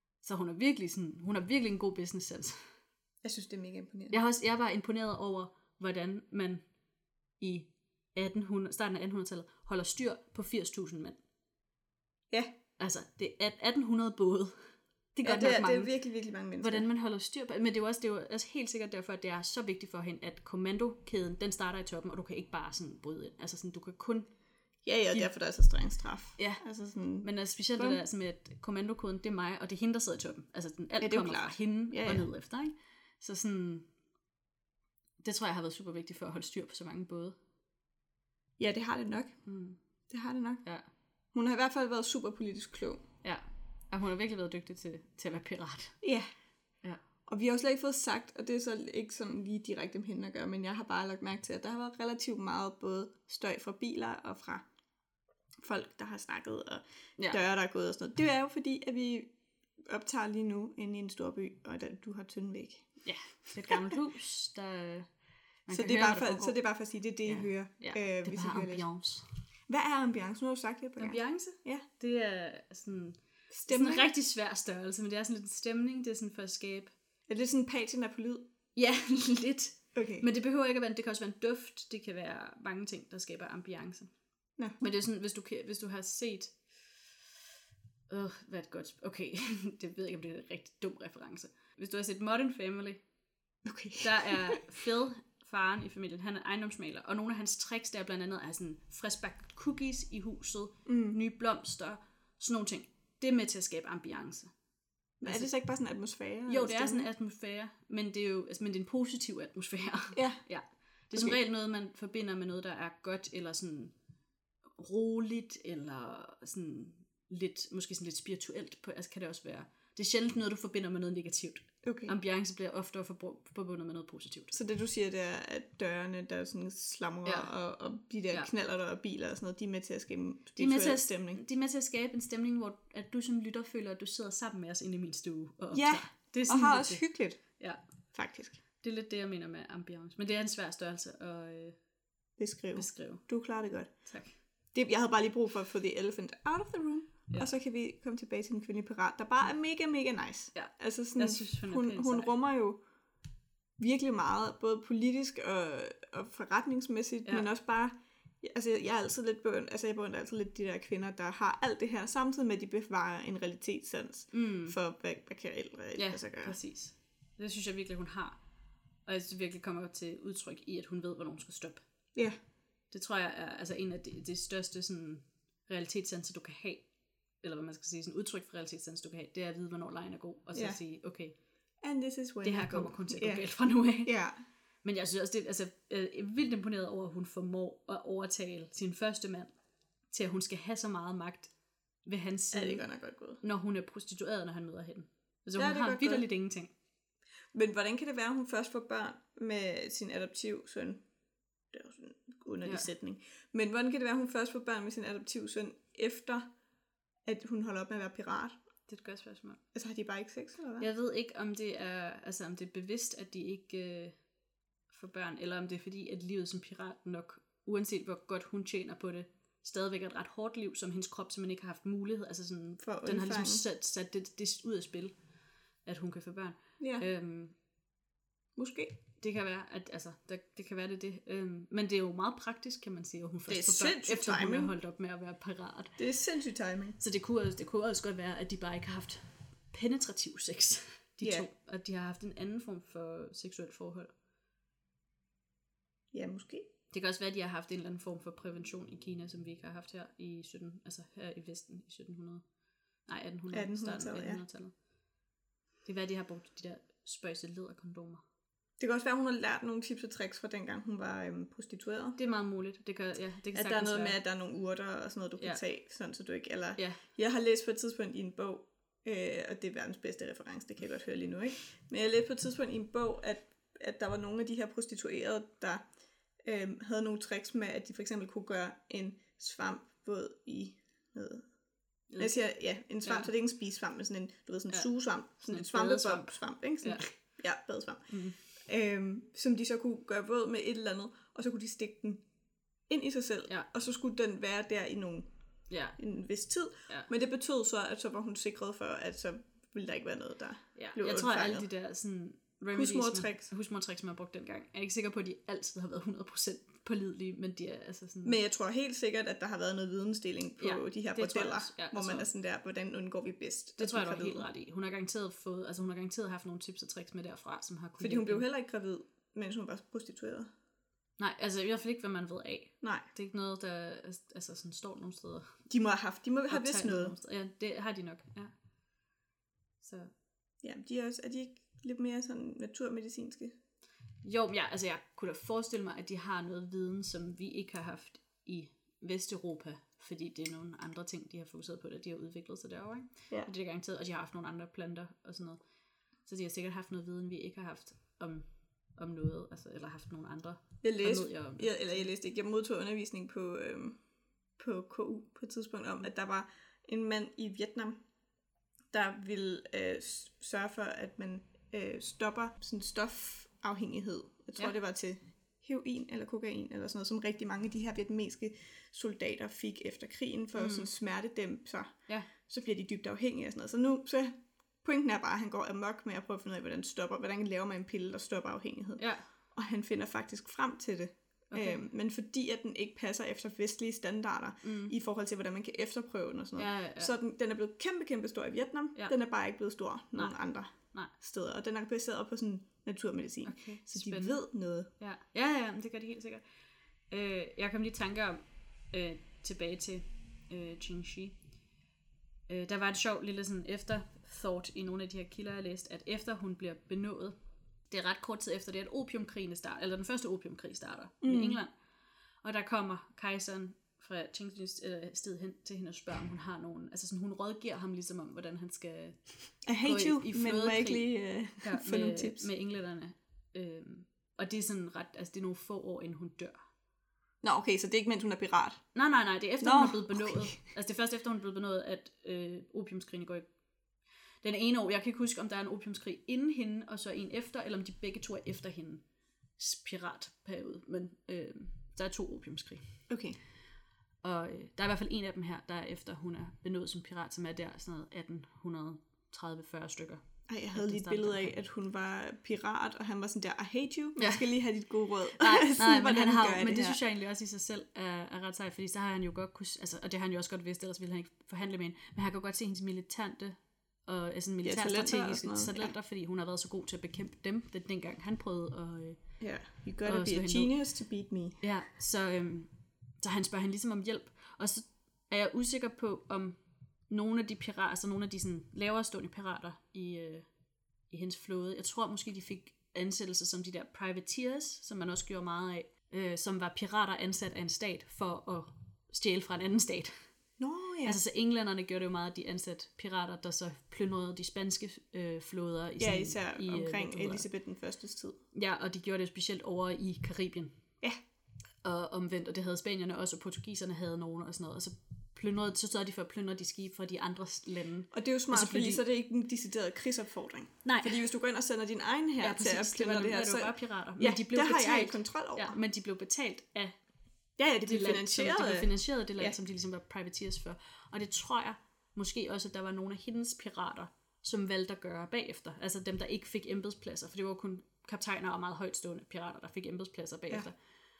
Så hun er virkelig, sådan, hun har virkelig en god business sense. Jeg synes, det er mega imponerende. Jeg, har også, jeg var imponeret over, hvordan man i 1800, starten af 1800-tallet holder styr på 80.000 mænd. Ja, Altså, det er 1800 både. Det ja gør det, er, nok det mange. er virkelig, virkelig mange mennesker. hvordan man holder styr på Men det er jo også, det er jo også helt sikkert derfor, at det er så vigtigt for hende, at kommandokæden, den starter i toppen, og du kan ikke bare sådan bryde ind. Altså sådan, du kan kun... Ja, ja, derfor der er så streng straf. Ja. Altså sådan, men, Men altså, specielt Bum. det der sådan med, at kommandokoden, det er mig, og det er hende, der sidder i toppen. Altså, den, alt Ja, ja, det er jo kommer fra klart. hende Ja, ja, ja. og ja. ned efter, ikke? Så sådan... Det tror jeg har været super vigtigt for at holde styr på så mange både. ja, det har det nok. Mm. Det har det nok. Ja. Hun har i hvert fald været super politisk klog. Ja, og hun har virkelig været dygtig til, til at være pirat. Ja. Ja. Og vi har jo slet ikke fået sagt, og det er så ikke sådan lige direkte med hende at gøre, men jeg har bare lagt mærke til, at der har været relativt meget både støj fra biler og fra folk, der har snakket, og ja. Ja. døre, der er gået og sådan noget. Det er jo fordi, at vi optager lige nu inde i en stor by, og der, du har Tyndvæk. Ja, det er et gammelt hus, der... Man Så kan det, er høre, bare hvad for, så der det foregår. er bare for at sige, det er det, I Ja. hører. Ja, øh, det hvis er I bare hører lidt. ambiance. Hvad er ambiance? Nu har du sagt det på gang. Ambiance? Ja. Det er sådan, Stemning. sådan en rigtig svær størrelse, men det er sådan lidt en stemning, det er sådan for at skabe... Er det sådan patina på lyd? Ja, lidt. Okay. Men det behøver ikke at være, det kan også være en duft, det kan være mange ting, der skaber ambiance. Nå. Men det er sådan, hvis du, kan- hvis du har set... Øh, hvad er et godt... sp- Okay, det ved jeg ikke, om det er en rigtig dum reference. Hvis du har set Modern Family, Okay. Der er Phil, faren i familien, han er ejendomsmaler, og nogle af hans tricks der blandt andet er sådan friskbagt cookies i huset, Mm. nye blomster, sådan nogle ting. Det er med til at skabe ambiance. Men er det så ikke bare sådan en atmosfære? Jo, eller det er sådan stemning? en atmosfære, men det er jo altså, men det er en positiv atmosfære. Ja. ja. Det er som Okay. regel noget, man forbinder med noget, der er godt, eller sådan roligt, eller sådan lidt, måske sådan lidt spirituelt. På, altså kan det også være. Det er sjældent noget, du forbinder med noget negativt. Okay. Ambiance bliver ofte forbundet med noget positivt. Så det du siger, det er, at dørene, der sådan slamrer, Ja. ja. og, og de der Ja. ja. knaller der og biler og sådan noget, de er med til at skabe en De er, med til spirituel at, stemning. de er med til at skabe en stemning, hvor at du som lytter føler, at du sidder sammen med os inde i min stue og optager. Ja, det er Og lidt har også det. hyggeligt, Ja, faktisk. det er lidt det, jeg mener med ambiance. Men det er en svær størrelse at øh, Beskrive. beskrive. Du klarer det godt. Tak. Det, jeg havde bare lige brug for at få the elephant out of the room, Ja. ja. og så kan vi komme tilbage til den kvindelige pirat, der bare er mega, mega nice. Ja. Altså sådan, Jeg synes, hun er hun, pænt hun sej. rummer jo virkelig meget, både politisk og, og forretningsmæssigt, Ja. ja. men også bare, altså jeg er altid lidt beund, altså jeg beundrer altid lidt de der kvinder, der har alt det her, samtidig med at de bevarer en realitetssans Mm. for, hvad, hvad kan ældre Ja, altså gøre. præcis. Det synes jeg virkelig, hun har. Og jeg synes, det virkelig kommer til udtryk i, at hun ved, hvornår hun skal stoppe. Ja, Det tror jeg er altså, en af de, de største sådan, realitetssanser, du kan have. Eller hvad man skal sige, sådan udtryk for realitetssans, du kan have. Det er at vide, hvornår lejen er god. Og så Ja. yeah. sige, okay, and this is when det her I go. kommer kun til at gå Ja. galt fra nu af. Ja, Men jeg synes også, det er altså, jeg er vildt imponeret over, at hun formår at overtale sin første mand til, at hun skal have så meget magt ved hans ja side, det er godt nok godt gået. når hun er prostitueret, når han møder hende. Altså, Ja, hun det er har godt gået. vidderligt ingenting. Men hvordan kan det være, at hun først får børn med sin adoptiv søn? Det er jo sådan en underlig Ja. ja. sætning. Men hvordan kan det være, at hun først får børn med sin adoptiv søn, efter at hun holder op med at være pirat? Det er et godt spørgsmål. Altså har de bare ikke sex, eller hvad? Jeg ved ikke, om det er, altså, om det er bevidst, at de ikke øh, får børn, eller om det er fordi, at livet som pirat nok, uanset hvor godt hun tjener på det, stadigvæk er et ret hårdt liv, som hendes krop simpelthen ikke har haft mulighed. Altså sådan, For at den har ligesom undfange. sat, sat det, det ud af spil, at hun kan få børn. Ja, Øhm, måske. Det kan være, at altså, der, det kan være det er det. Øhm, men det er jo meget praktisk, kan man sige, at hun Det er først får børn, sindssygt efter hun er timing. holdt op med at være parat. Det er sindssygt timing. Så det kunne, også, det kunne også godt være, at de bare ikke har haft penetrativ sex, de Ja. yeah. to. At de har haft en anden form for seksuelt forhold. Ja, måske. Det kan også være, at de har haft en eller anden form for prævention i Kina, som vi ikke har haft her i 17, altså her i Vesten i 1700. Nej, 1800, 1800 starten 1800-tallet, af ja. 1800-tallet. Det kan være, at de har brugt de der spøjse læderkondomer. Det kan også være, at hun har lært nogle tips og tricks fra dengang, hun var øhm, prostitueret. Det er meget muligt. Det kan, ja, det kan At der er sagtens noget være. med, at der er nogle urter og sådan noget, du kan Ja. ja. tage, sådan så du ikke... Eller, Ja. Jeg har læst på et tidspunkt i en bog, øh, og det er verdens bedste reference, det kan jeg godt høre lige nu, ikke? Men jeg læste på et tidspunkt i en bog, at, at der var nogle af de her prostituerede, der øh, havde nogle tricks med, at de for eksempel kunne gøre en svamp våd i noget. Led. Jeg siger, ja, en svamp, Ja. ja. så det er ikke en spisvamp, men sådan en, du ved, sådan en Ja. ja. sugesvamp, sådan en en svampebob badesvamp. svamp, ikke? Sådan, Ja. ja. ja, badesvamp. Mhm. Mm. Øhm, som de så kunne gøre våd med et eller andet, og så kunne de stikke den ind i sig selv, Ja. og så skulle den være der i nogle Ja, en vis tid. Ja. Men det betød så, at så var hun sikret for, at så ville der ikke være noget, der... ja. blev Jeg tror, at alle de undfanget. der sådan, remedies, Husmortricks. man- husmortricks, man har brugt dengang, jeg er ikke sikker på, at de altid har været 100% pålidelige, men de er altså sådan... Men jeg tror helt sikkert, at der har været noget vidensdeling på Ja, ja, de her det tror jeg bordeller, også. Ja, det hvor tror man jeg er også. sådan der, hvordan undgår vi bedst? det at tror jeg, blive du har helt gravide? ret i. Hun har garanteret fået, altså hun har garanteret haft nogle tips og tricks med derfra, som har kunnet... Fordi hun hjælpe blev hende. heller ikke gravid, mens hun var prostitueret. Nej, altså i hvert fald ikke, hvad man ved af. Nej, Det er ikke noget, der altså, sådan står nogle steder. de må have haft, de må have vidst Optegnet noget. nogle steder. Ja, det har de nok, ja. Så Ja, de er, også, er de ikke lidt mere sådan naturmedicinske? Jo, men jeg, altså jeg kunne da forestille mig, at de har noget viden, som vi ikke har haft i Vesteuropa, fordi det er nogle andre ting, de har fokuseret på, da de har udviklet sig derovre. Ikke? Ja. Og det er garanteret, og de har haft nogle andre planter og sådan noget. Så de har sikkert haft noget viden, vi ikke har haft om, om noget, altså, eller haft nogle andre. Jeg Hvad læste, ved jeg om det? jeg, eller jeg læste ikke, jeg modtog undervisning på, øhm, på KU på et tidspunkt om, at der var en mand i Vietnam, der ville øh, s- sørge for, at man øh, stopper sådan stofafhængighed. Jeg tror, Ja. ja. det var til heroin eller kokain eller sådan noget, som rigtig mange af de her vietnamesiske soldater fik efter krigen for mm. at sådan smertedæmpe sig. Ja. Så bliver de dybt afhængige og sådan noget. Så nu, så pointen er bare, at han går amok med at prøve at finde ud af, hvordan stopper, hvordan laver man en pille, der stopper afhængighed Ja, og han finder faktisk frem til det. Okay. Okay. Øhm, men fordi at den ikke passer efter vestlige standarder mm. i forhold til, hvordan man kan efterprøve den og sådan noget, Ja, ja, ja. så den, den er blevet kæmpe, kæmpe stor i Vietnam. Ja. Den er bare ikke blevet stor nogen andre Nej. steder. Og den er baseret på sådan naturmedicin. Okay, Så de spændende. ved noget. Ja, ja, ja men det gør de helt sikkert. Øh, jeg kom lige i tanke om, øh, tilbage til øh, Ching Shi. Øh, der var et sjovt lille sådan efterthought i nogle af de her kilder, jeg læste, at efter hun bliver benået, det er ret kort tid efter det, at opiumkrigen starter, eller den første opiumkrig starter mm. med England. Og der kommer kejseren fra Ching's eller sted hen til hende og spørger, om hun har nogen. Altså sådan, hun rådgiver ham ligesom om, hvordan han skal I hate Gå i- you, i men må jeg ikke flådekrig. lige øh, ja, få nogle med, tips? med englænderne. Øhm, og det er sådan ret, altså det er nogle få år, inden hun dør. Nå, okay, så det er ikke, mens hun er pirat. Nej, nej, nej, det er efter, Nå, Nå, hun er blevet benådet. okay. Okay. Altså det er først efter, hun er blevet benådet, at øh, opiumskrigen går i den ene år, jeg kan ikke huske, om der er en opiumskrig inden hende, og så en efter, eller om de begge to er efter hendes piratperiode. Men øh, der er to opiumskrig. Okay. Og øh, der er i hvert fald en af dem her, der er efter, hun er benådet som pirat, som er der sådan noget 1830-40 stykker. Ej, jeg havde det lige et starter billede af, derfra. at hun var pirat, og han var sådan der, I hate you, men jeg Ja. skal lige have dit gode råd. Nej, Sådan, nej men, han har, gør jeg men det, det her? synes jeg egentlig også i sig selv er, er ret sejt, fordi så har han jo godt kunne, s- altså, og det har han jo også godt vidst, ellers ville han ikke forhandle med hende, men han kan godt se hendes militante og altså talenter og sådan militærstrategiske ja, noget, talenter, ja. fordi hun har været så god til at bekæmpe dem, den, dengang han prøvede. Og, øh, Ja, you gotta Og be slå a hende ned. genius to beat me. ja, så, øhm, så han spørger han ligesom om hjælp, og så er jeg usikker på, om nogle af de pirater, altså nogle af de sådan, lavere stående pirater i, øh, i hendes flåde, jeg tror måske, de fik ansættelse som de der privateers, som man også gjorde meget af, øh, som var pirater ansat af en stat for at stjæle fra en anden stat. Nå ja. Ja. Altså så englænderne gjorde det jo meget, at de ansatte pirater, der så plyndrede de spanske øh, flåder. I ja, sådan- især i, øh, omkring hvad det hedder. Elisabeth den Førstes tid. Ja, og de gjorde det specielt over i Karibien. Ja. Og omvendt, og det havde spanierne også, og portugiserne havde nogen og sådan noget. Og så, plyndrede, så sørgede de for at plyndre de skibe fra de andre lande. Og det er jo smart, altså, Altså, fordi, fordi- fordi så er det ikke en decideret krigsopfordring. Nej, Fordi hvis du går ind og sender din egen her ja, til at præcis. Det var, plinde det det her, var så jo bare pirater. Men ja, de blev der har betalt, jeg ikke kontrol over. Ja, men de blev betalt af Ja, ja, det det bliver land, som de finansieret. blev af- finansieret af det land, ja. Ja. som de ligesom var privateers for. Og det tror jeg måske også, at der var nogle af hendes pirater, som valgte at gøre bagefter. Altså dem, der ikke fik embedspladser, for det var jo kun kaptajner og meget højtstående pirater, der fik embedspladser bagefter.